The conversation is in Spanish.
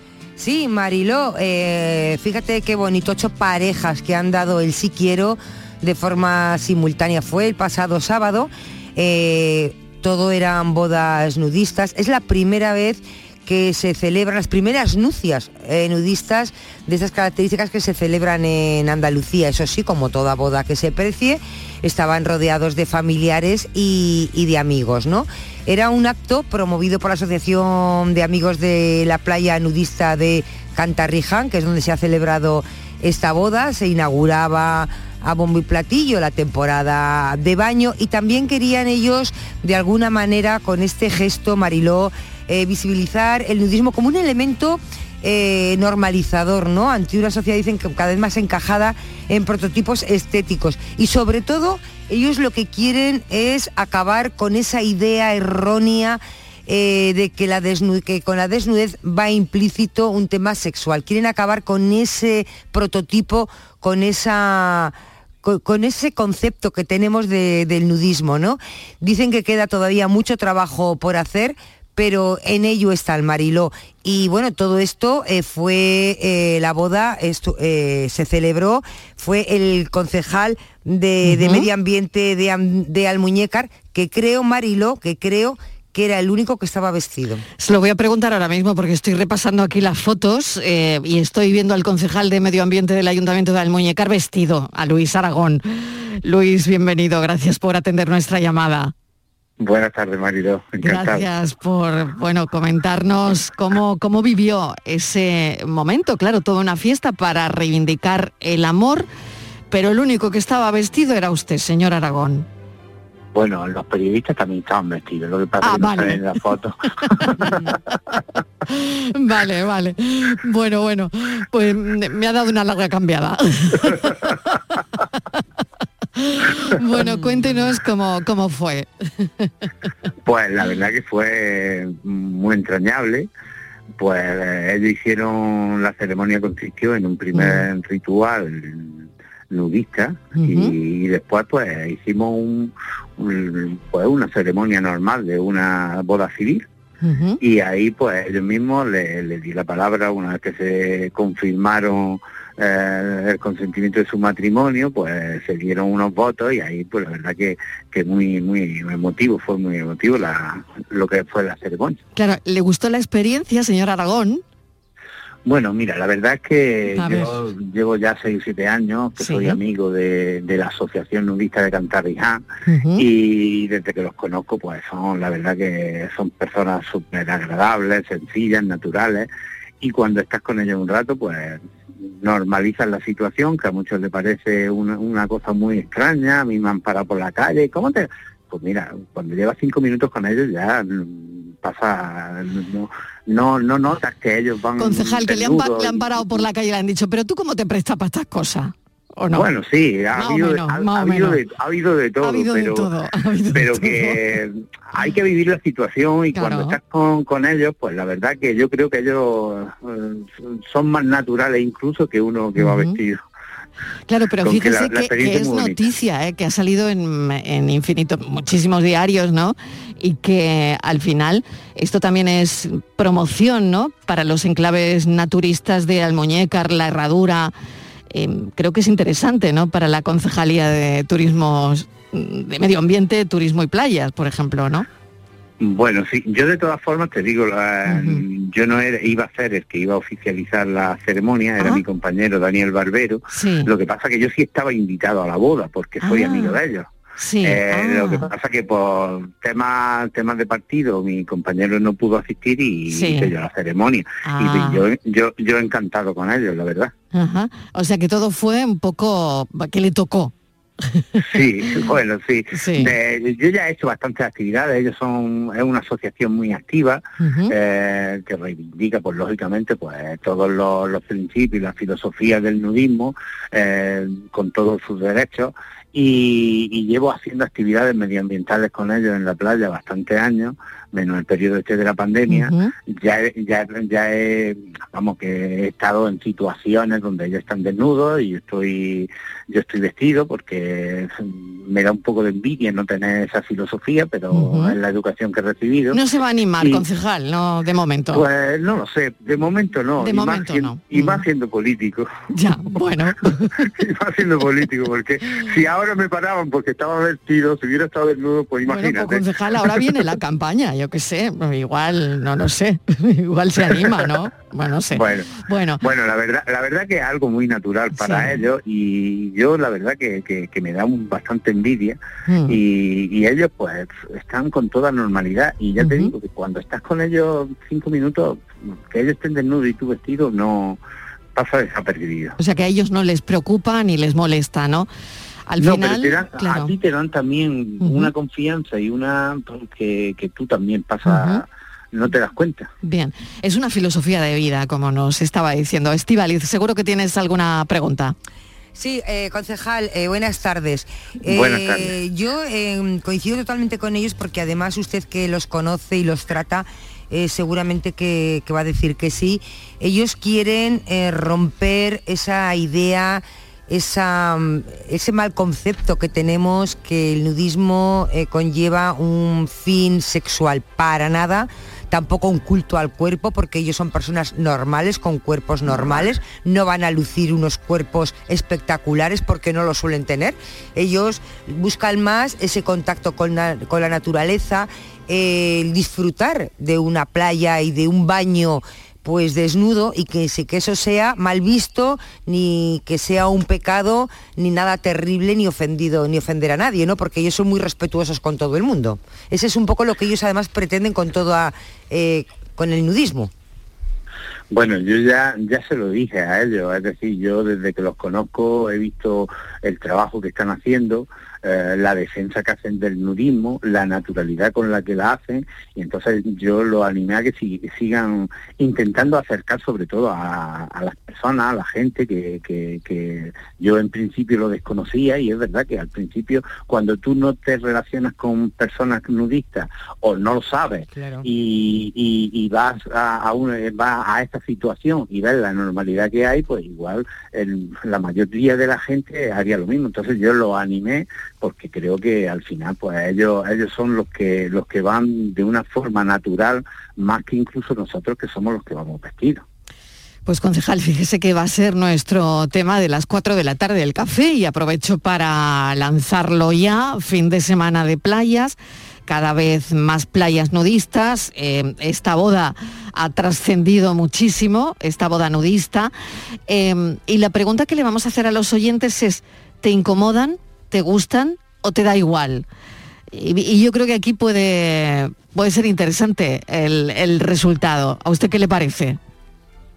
Sí, Mariló, eh, fíjate qué bonito, ocho parejas que han dado el sí quiero de forma simultánea. Fue el pasado sábado, eh, todo eran bodas nudistas. Es la primera vez que se celebran las primeras nucias eh, nudistas de estas características que se celebran en Andalucía. Eso sí, como toda boda que se precie, estaban rodeados de familiares y, de amigos, ¿no? Era un acto promovido por la Asociación de Amigos de la Playa Nudista de Cantarriján, que es donde se ha celebrado esta boda. Se inauguraba a bombo y platillo la temporada de baño y también querían ellos de alguna manera con este gesto Mariló eh, visibilizar el nudismo como un elemento eh, normalizador, ¿no? Ante una sociedad, dicen, que cada vez más encajada en prototipos estéticos. Y sobre todo, ellos lo que quieren es acabar con esa idea errónea eh, de que, la que con la desnudez va implícito un tema sexual. Quieren acabar con ese prototipo, con esa con, ese concepto que tenemos del nudismo, ¿no? Dicen que queda todavía mucho trabajo por hacer, pero en ello está el Mariló. Y bueno, todo esto eh, fue eh, la boda, eh, se celebró, fue el concejal de, Medio Ambiente de, de Almuñécar, que creo, Mariló, que creo que era el único que estaba vestido. Se lo voy a preguntar ahora mismo porque estoy repasando aquí las fotos y estoy viendo al concejal de Medio Ambiente del Ayuntamiento de Almuñécar vestido, a Luis Aragón. Luis, bienvenido, gracias por atender nuestra llamada. Buenas tardes, marido. Encantado. Gracias por bueno comentarnos cómo, cómo vivió ese momento. Claro, toda una fiesta para reivindicar el amor, pero el único que estaba vestido era usted, señor Aragón. Bueno, los periodistas también estaban vestidos, lo que pasa ah, es que no en la foto. Vale, vale. Bueno, bueno, pues me ha dado una larga cambiada. bueno, cuéntenos cómo, cómo fue. Pues la verdad que fue muy entrañable. Pues ellos hicieron la ceremonia consistió en un primer ritual nudista y, después pues hicimos un, pues una ceremonia normal de una boda civil y ahí pues ellos mismos le, le, di la palabra una vez que se confirmaron eh, el consentimiento de su matrimonio, pues se dieron unos votos y ahí pues la verdad que, que muy muy emotivo, fue muy emotivo la, lo que fue la ceremonia. Claro, ¿le gustó la experiencia, señor Aragón? Bueno, mira, la verdad es que yo llevo ya 6 o 7 años que soy amigo de, la Asociación Nudista de Cantarrijá y desde que los conozco pues son, la verdad que son personas súper agradables, sencillas, naturales y cuando estás con ellos un rato pues normalizan la situación, que a muchos les parece una, cosa muy extraña, a mí me han parado por la calle, ¿cómo te...? Pues mira, cuando llevas cinco minutos con ellos ya pasa, no, no, notas que ellos van... Concejal, que le han, le han, parado por la calle y le han dicho, pero tú cómo te prestas para estas cosas. Bueno, sí, ha, habido, de, todo, pero, que hay que vivir la situación y cuando estás con, ellos, pues la verdad que yo creo que ellos eh, son más naturales incluso que uno que va vestido. Claro, pero fíjese que, es noticia, eh, que ha salido en, en infinitos, muchísimos diarios, ¿no? Y que al final esto también es promoción, ¿no? Para los enclaves naturistas de Almuñécar, La Herradura, Em, creo que es interesante, ¿no? Para la concejalía de turismo, de medio ambiente, turismo y playas, por ejemplo, ¿no? Bueno, sí, yo de todas formas te digo, yo no iba a ser el que iba a oficializar la ceremonia, era mi compañero Daniel Barbero. Lo que pasa que yo sí estaba invitado a la boda porque soy ah. amigo de ellos. Sí. Eh, lo que ah. pasa que por temas temas de partido mi compañero no pudo asistir y hice yo la ceremonia. Y ah. yo, yo, yo encantado con ellos, la verdad. O sea que todo fue un poco que le tocó. Sí, bueno, sí. yo ya he hecho bastantes actividades, ellos son, es una asociación muy activa eh, que reivindica, pues lógicamente, pues todos los, principios y las filosofías del nudismo eh, con todos sus derechos y, llevo haciendo actividades medioambientales con ellos en la playa bastantes años, menos el periodo este de la pandemia, ya, ya, ya he, vamos, que he estado en situaciones donde ellos están desnudos y estoy yo estoy vestido porque me da un poco de envidia no tener esa filosofía, pero es la educación que he recibido. No se va a animar, concejal, no, de momento. Pues no lo sé, de momento no. De y momento más, no. Y más siendo político. Ya, bueno. y más siendo político, porque si ahora me paraban porque estaba vestido, si hubiera estado desnudo, pues, pues imagínate. Bueno, concejal, ahora viene la campaña, yo qué sé, igual, no lo sé, igual se anima, ¿no? Bueno, no sé. Bueno, bueno, bueno la verdad, la verdad que es algo muy natural para ellos y yo la verdad que, que, me da un, bastante envidia mm. y, ellos pues están con toda normalidad y ya te digo que cuando estás con ellos cinco minutos, que ellos estén desnudos y tú vestido no pasa desapercibido. O sea que a ellos no les preocupa ni les molesta, ¿no? Al final, a ti te dan también una confianza y una que, que tú también pasas no te das cuenta. Bien, es una filosofía de vida, como nos estaba diciendo. Estivaliz, seguro que tienes alguna pregunta. Sí, eh, concejal, eh, buenas tardes. buenas eh, tardes. Yo coincido totalmente con ellos porque además usted que los conoce y los trata, seguramente que, va a decir que sí. Ellos quieren romper esa idea, esa, ese mal concepto que tenemos que el nudismo conlleva un fin sexual. Para nada tampoco un culto al cuerpo, porque ellos son personas normales, con cuerpos normales, no van a lucir unos cuerpos espectaculares porque no lo suelen tener. Ellos buscan más ese contacto con la, naturaleza, el disfrutar de una playa y de un baño pues desnudo y que, que eso sea mal visto, ni que sea un pecado, ni nada terrible, ni ofendido, ni ofender a nadie, ¿no? Porque ellos son muy respetuosos con todo el mundo. Ese es un poco lo que ellos además pretenden con todo eh, con el nudismo. Bueno, yo ya, ya se lo dije a ellos, es decir, yo desde que los conozco he visto el trabajo que están haciendo, eh, la defensa que hacen del nudismo, la naturalidad con la que la hacen, y entonces yo lo animé a que sigan intentando acercar sobre todo a, las personas, a la gente que, que, yo en principio lo desconocía y es verdad que al principio cuando tú no te relacionas con personas nudistas o no lo sabes y, vas a, a esta situación y ves la normalidad que hay, pues igual la mayoría de la gente haría lo mismo. Entonces yo lo animé porque creo que al final pues ellos ellos son los que los que van de una forma natural más que incluso nosotros que somos los que vamos vestidos. Pues concejal, fíjese que va a ser nuestro tema de las 4 de la tarde del café y aprovecho para lanzarlo ya, fin de semana de playas, cada vez más playas nudistas. Eh, esta boda ha trascendido muchísimo, esta boda nudista. Eh, y la pregunta que le vamos a hacer a los oyentes es, ¿te incomodan? ¿Te gustan? ¿O te da igual? Y, yo creo que aquí puede, puede ser interesante el, el resultado. ¿A usted qué le parece?